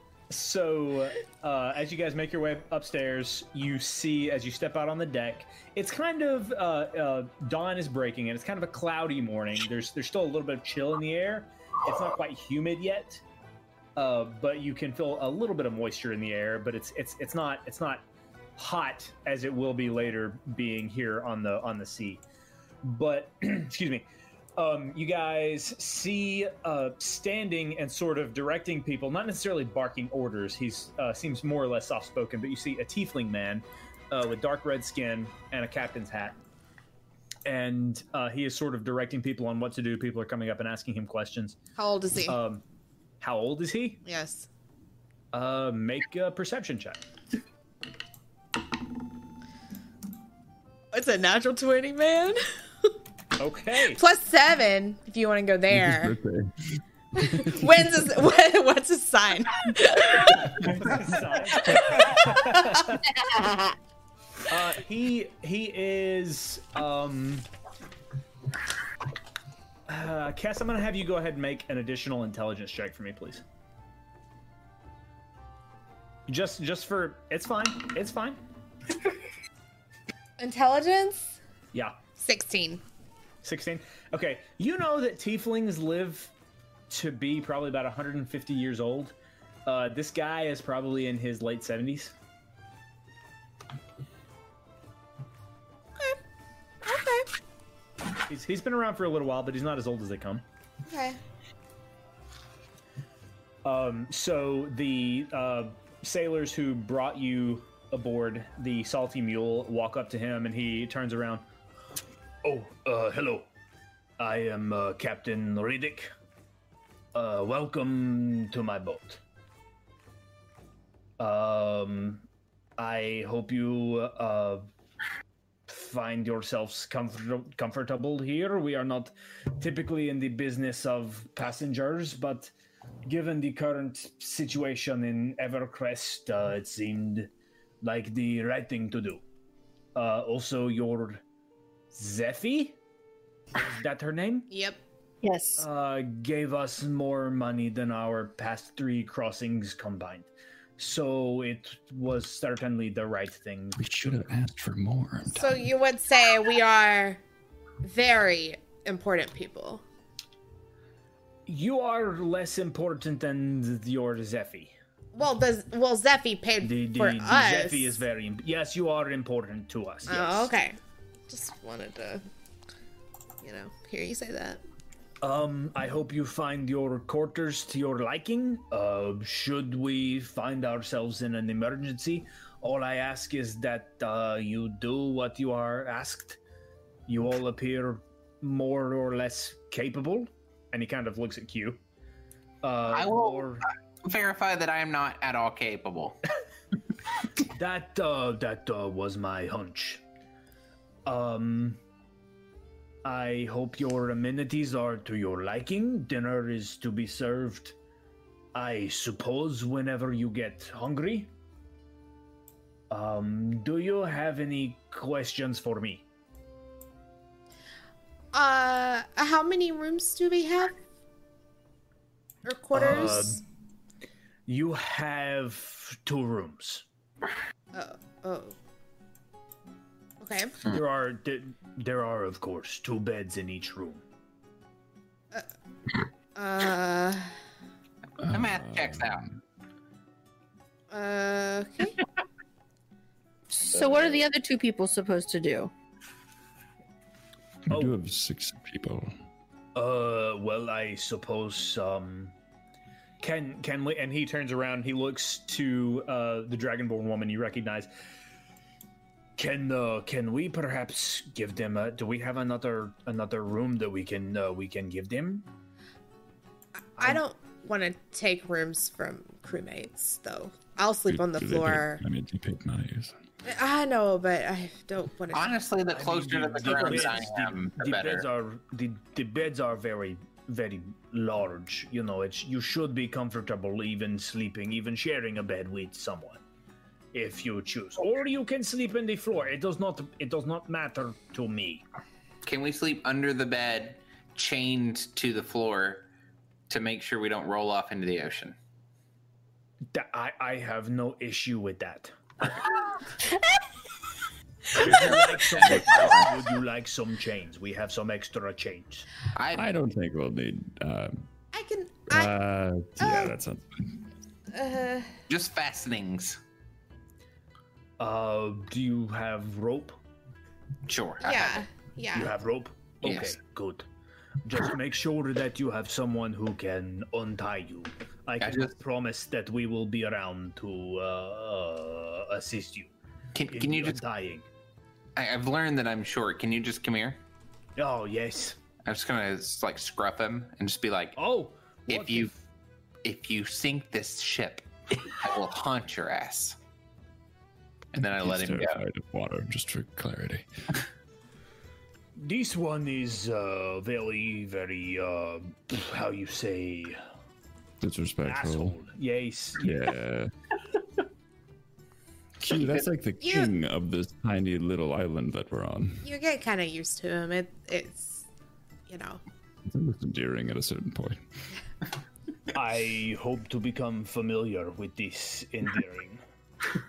So, uh, as you guys make your way upstairs, you see as you step out on the deck, it's kind of uh, uh, dawn is breaking, and it's kind of a cloudy morning. There's there's still a little bit of chill in the air. It's not quite humid yet, uh, but you can feel a little bit of moisture in the air. But it's it's it's not it's not hot as it will be later, being here on the on the sea. But excuse me, um, you guys see uh, standing and sort of directing people, not necessarily barking orders. He's uh, seems more or less soft spoken, but you see a tiefling man uh, with dark red skin and a captain's hat, and uh, he is sort of directing people on what to do. People are coming up and asking him questions. How old is he? Um, how old is he? yes. Uh, make a perception check. It's a natural 20, man. Okay. Plus seven, if you want to go there. When's his, when, what's his sign? Uh, he he is um uh, Cass, I'm gonna have you go ahead and make an additional intelligence check for me, please. Just just for it's fine. It's fine. Intelligence? Yeah. 16. 16. Okay. You know that tieflings live to be probably about 150 years old. Uh, this guy is probably in his late 70s. Okay. He's, he's been around for a little while, but he's not as old as they come. Okay. Um, so the uh, sailors who brought you aboard the salty mule walk up to him, and he turns around. Oh, uh, hello. I am uh, Captain Riddick. Uh, welcome to my boat. Um, I hope you uh, find yourselves comfort- comfortable here. We are not typically in the business of passengers, but given the current situation in Evercrest, uh, it seemed like the right thing to do. Uh, also, your Zephy, is that her name? Yep. Yes. uh, gave us more money than our past three crossings combined. So it was certainly the right thing. We should have asked for more. So you would say we are very important people. You are less important than your Zephy. Well, does well Zephy paid The, the, for the us. Zephy is very. Imp- yes, you are important to us. Yes. Oh, okay. Just wanted to, you know, hear you say that. Um, I hope you find your quarters to your liking. Uh, should we find ourselves in an emergency, all I ask is that uh, you do what you are asked. You all appear more or less capable. And he kind of looks at Q. Uh, I will- or- Verify that I am not at all capable. that uh, that uh, was my hunch. Um, I hope your amenities are to your liking. Dinner is to be served, I suppose, whenever you get hungry. Um, do you have any questions for me? Uh, how many rooms do we have? Or quarters? Uh, You have two rooms. oh, oh. Okay. There are there, there are of course two beds in each room. Uh, The math checks out. uh, okay. So, what are the other two people supposed to do? We do have six people. Uh, well, I suppose um, can can we? And he turns around. He looks to uh, the dragonborn woman you recognize. Can uh, can we perhaps give them? A, do we have another another room that we can uh, we can give them? I don't want to take rooms from crewmates, though. I'll sleep on the Do they pay- floor. I mean, they paid monies. I know, but I don't want to. Honestly, the closer to the ground I am, the, the beds better. are the, the beds are very very large. You know, it's you should be comfortable even sleeping, even sharing a bed with someone, if you choose. Or you can sleep in the floor. It does not it does not matter to me. Can we sleep under the bed, chained to the floor, to make sure we don't roll off into the ocean? That- I I have no issue with that. Would you like some- would you like some chains? We have some extra chains. I don't think we'll need. Uh, I can. uh, Ah. yeah, that sounds fine. Uh, Just fastenings. Uh, do you have rope? Sure. yeah, yeah. You have rope? Okay, Yes. good. Just make sure that you have someone who can untie you. I can promise that we will be around to uh, uh, assist you. Can, in can you the just? untying? I, I've learned that I'm short. Can you just come here? Oh yes. I'm just gonna like scruff him and just be like, "Oh, if you if you sink this ship, I will haunt your ass." And then I let He's him go. terrified of water, just for clarity. This one is uh, very, very uh, how you say Disrespectful. asshole. Yes. Yeah. Q, that's like the You- king of this tiny little island that we're on. You get kind of used to him. It, it's, you know. It looks endearing at a certain point. I hope to become familiar with this endearing.